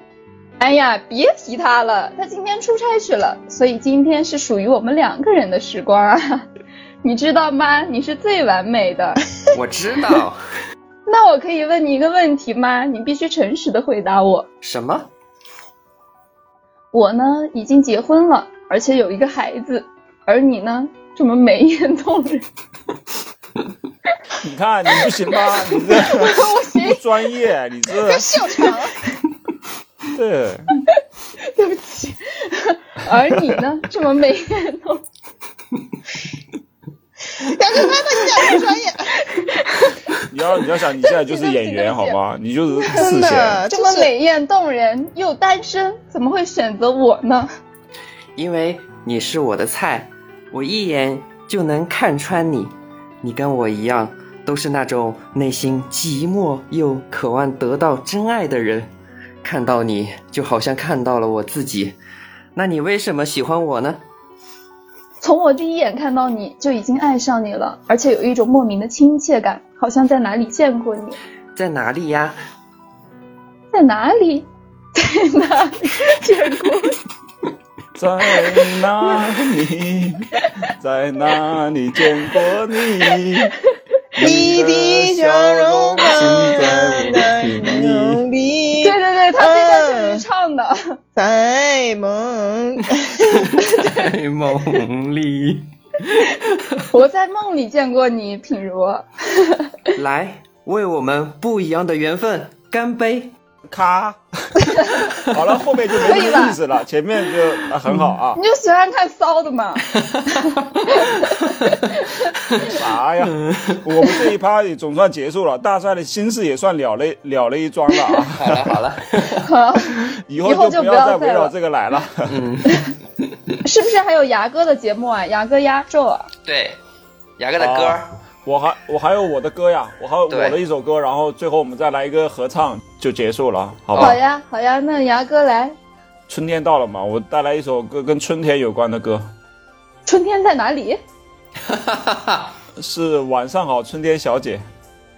哎呀，别提他了，他今天出差去了，所以今天是属于我们两个人的时光啊。你知道吗？你是最完美的。我知 道。那我可以问你一个问题吗？你必须诚实的回答我。什么？我呢已经结婚了，而且有一个孩子，而你呢这么美艳动人， 你看你不行吧？你 这不专业，你这秀场了。 对，对不起， 而你呢这么美艳动人，感觉他的讲不专业，你要你要想你现在就是演员好吗？你就是四线，这么美艳动人又单身，怎么会选择我呢？因为你是我的菜，我一眼就能看穿你。你跟我一样，都是那种内心寂寞又渴望得到真爱的人。看到你，就好像看到了我自己。那你为什么喜欢我呢？从我第一眼看到你就已经爱上你了，而且有一种莫名的亲切感，好像在哪里见过你，在哪里呀？在哪里， 在哪里见过你？在哪里？在哪里见过你？ 你的笑容放在梦里。嗯对对对，他这段是你唱的，在梦。 在 梦里。我在梦里见过你，品如。来，为我们不一样的缘分干杯！咔，好了，后面就没什么意思了，前面就、啊很好啊你。就喜欢看骚 的嘛？啥呀？我们这一趴也总算结束了，大帅的心事也算了了了了一桩了啊。好了好了，好， 以后就就不要不要再再围绕了这个来了。 嗯，是不是还有牙哥的节目啊？牙哥压轴啊？对，牙哥的歌儿，啊我还我还有我的歌呀，我还有我的一首歌，然后最后我们再来一个合唱就结束了，好吧？好呀，好呀，那牙哥来。春天到了嘛，我带来一首歌跟春天有关的歌，春天在哪里？是《晚上好，春天小姐